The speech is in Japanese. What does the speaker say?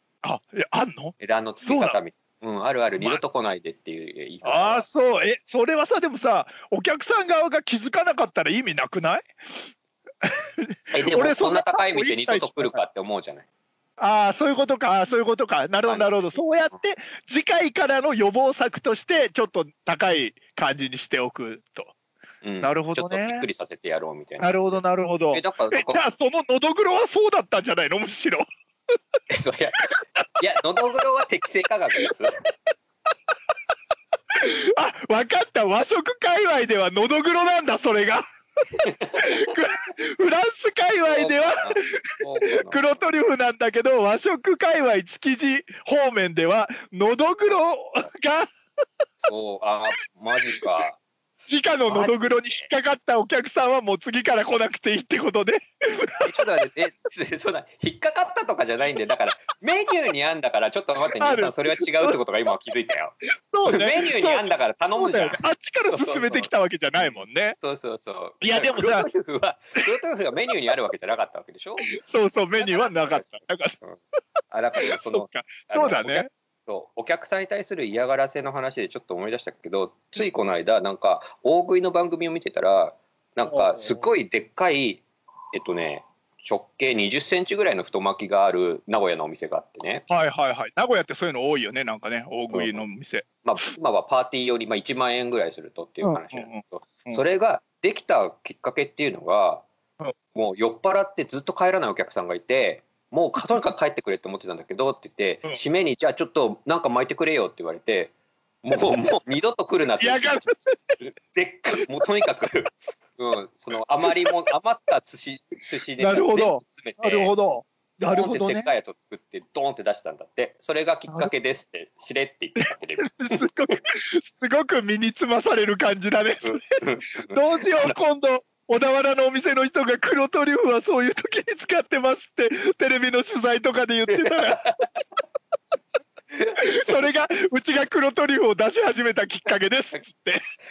あ、いやあんの枝の付け方みうん、あるある二度と来ないでっていう言い方ああ、そう。え、それはさ、でもさ、お客さん側が気づかなかったら意味なくないえでも俺そそんんなな高い店二度と来るかって思うじゃないああ、そういうことか。あーそういうことか。なるほはいど、なるほど。そうやって次回からの予防策として、ちょっと高い感じにしておくと。うんなるほどねちょっとびっくりさせてやろうみたいななるほど、なるほど。えだからだえかじらゃあそののどぐろはそうだったんじゃないのむしろそりゃいやのどぐろは適正価格 ですあ分かった和食界隈ではのどぐろなんだそれが フランス界隈ではそうかなそうかな黒トリュフなんだけど和食界隈築地方面ではのどぐろがそうあマジか直ののどぐろに引っかかったお客さんはもう次から来なくていいってことでえちょっと待ってえそうだ引っかかったとかじゃないんでだからメニューにあんだからちょっと待ってあ皆るさんそれは違うってことが今は気づいたよそうねメニューにあんだから頼そうむじだゃよんねあっちから進めてきたわけじゃないもんねそうそうそういやでも黒さトリュフは黒トリュフがメニューにあるわけじゃなかったわけでしょそうそうメニューはなかったなかっあだからたそそのっかあのそうだねそうお客さんに対する嫌がらせの話でちょっと思い出したけどついこの間なんか大食いの番組を見てたらなんかすごいでっかいえっとね直径2 0センチぐらいの太巻きがある名古屋のお店があってね、はいはいはい。名古屋ってそういうの多いよね、なんかね、大食いの店。まあ、今はパーティーよりまあ1万円ぐらいするとっていう話なんだけどうんそれができたきっかけっていうのがうんもう酔っ払ってずっと帰らないお客さんがいて。もうかとにかく帰ってくれって思ってたんだけどって言ってうん締めにじゃあちょっとなんか巻いてくれよって言われてもう もう二度と来るなって嫌がらせでっかいもうとにかく、 うん、その余りも余った寿司寿司でなるほど全部詰めてど。ドーンってでっかいやつを作ってドーンって出したんだってそれがきっかけですってしれって言ってたテレビす ごく、すごく身につまされる感じだね。どうしよう、今度。小田原のお店の人が黒トリュフはそういう時に使ってますってテレビの取材とかで言ってた らそれがうちが黒トリュフを出し始めたきっかけですっつって